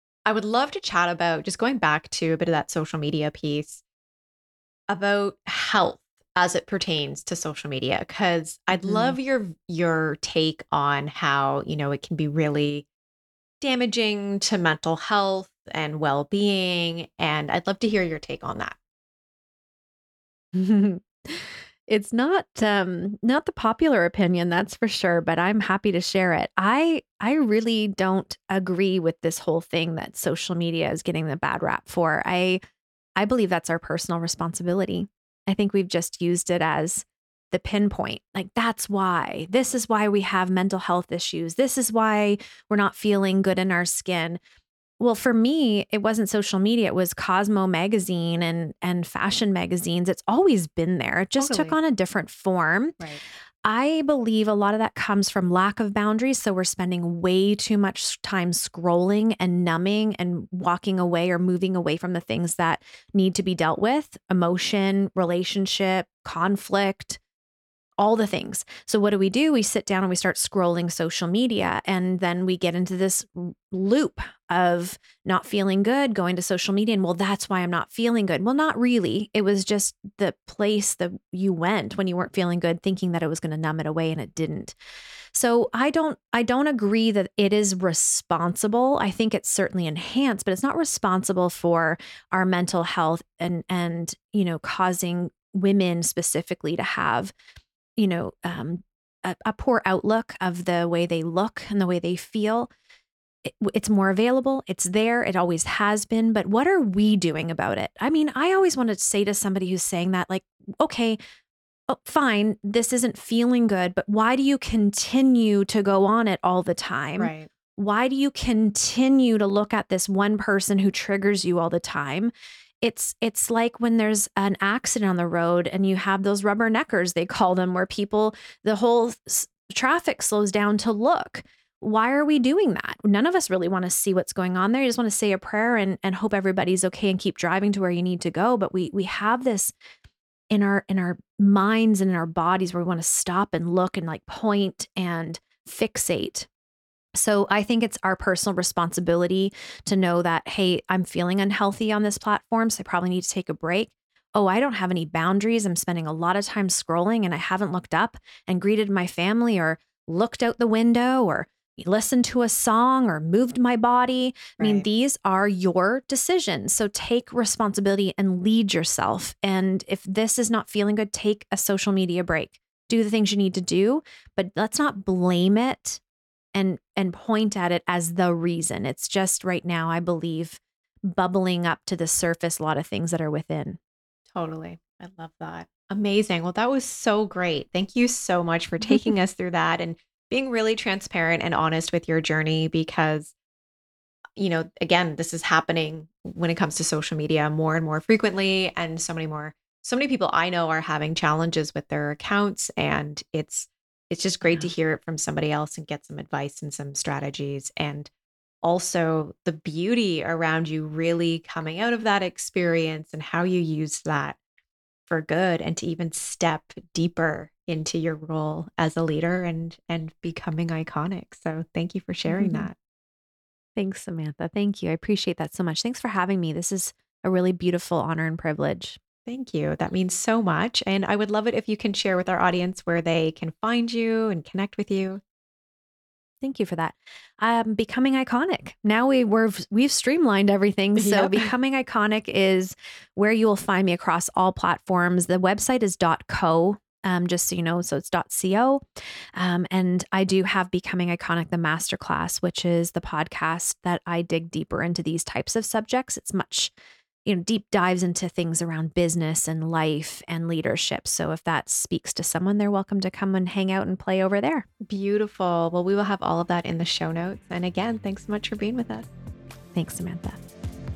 I would love to chat about just going back to a bit of that social media piece about health as it pertains to social media because I'd mm. love your your take on how, you know, it can be really damaging to mental health and well-being and I'd love to hear your take on that. it's not um not the popular opinion that's for sure but i'm happy to share it i i really don't agree with this whole thing that social media is getting the bad rap for i i believe that's our personal responsibility I think we've just used it as the pinpoint. Like, that's why. This is why we have mental health issues. This is why we're not feeling good in our skin. Well, for me, it wasn't social media. It was Cosmo magazine and and fashion magazines. It's always been there. It just took on a different form. Right. I believe a lot of that comes from lack of boundaries. So we're spending way too much time scrolling and numbing and walking away or moving away from the things that need to be dealt with emotion, relationship, conflict, all the things. So what do we do? We sit down and we start scrolling social media and then we get into this loop of not feeling good, going to social media and well that's why I'm not feeling good. Well, not really. It was just the place that you went when you weren't feeling good thinking that it was going to numb it away and it didn't. So I don't I don't agree that it is responsible. I think it's certainly enhanced, but it's not responsible for our mental health and and you know causing women specifically to have you know, um, a, a poor outlook of the way they look and the way they feel, it's more available. It's there. It always has been. But what are we doing about it? I mean, I always want to say to somebody who's saying that, like, okay, oh, fine, this isn't feeling good, but why do you continue to go on it all the time? Right. Why do you continue to look at this one person who triggers you all the time? It's it's like when there's an accident on the road and you have those rubber neckers they call them where people the whole s- traffic slows down to look. Why are we doing that? None of us really want to see what's going on there. You just want to say a prayer and and hope everybody's okay and keep driving to where you need to go, but we we have this in our in our minds and in our bodies where we want to stop and look and like point and fixate so I think it's our personal responsibility to know that, hey, I'm feeling unhealthy on this platform. So I probably need to take a break. Oh, I don't have any boundaries. I'm spending a lot of time scrolling and I haven't looked up and greeted my family or looked out the window or listened to a song or moved my body. I mean, Right. these are your decisions. So take responsibility and lead yourself. And if this is not feeling good, take a social media break. Do the things you need to do, but let's not blame it and and point at it as the reason. It's just right now, I believe, bubbling up to the surface a lot of things that are within. Totally. I love that. Amazing. Well, that was so great. Thank you so much for taking us through that and being really transparent and honest with your journey because, you know, again, this is happening when it comes to social media more and more frequently. And so many more, so many people I know are having challenges with their accounts. And it's, it's just great to hear it from somebody else and get some advice and some strategies. And also the beauty around you really coming out of that experience and how you use that for good and to even step deeper into your role as a leader and and becoming iconic. So thank you for sharing Mhm. that. Thanks, Samantha. Thank you. I appreciate that so much. Thanks for having me. This is a really beautiful honor and privilege. Thank you. That means so much and I would love it if you can share with our audience where they can find you and connect with you. Thank you for that. Um, becoming iconic. Now we we're we've streamlined everything. So Yep. becoming iconic is where you will find me across all platforms. The website is .co. Um, just so you know, so it's .co, um, and I do have Becoming Iconic, the masterclass, which is the podcast that I dig deeper into these types of subjects. It's much, you know, deep dives into things around business and life and leadership. So if that speaks to someone, they're welcome to come and hang out and play over there. Beautiful. Well, we will have all of that in the show notes. And again, thanks so much for being with us. Thanks, Samantha.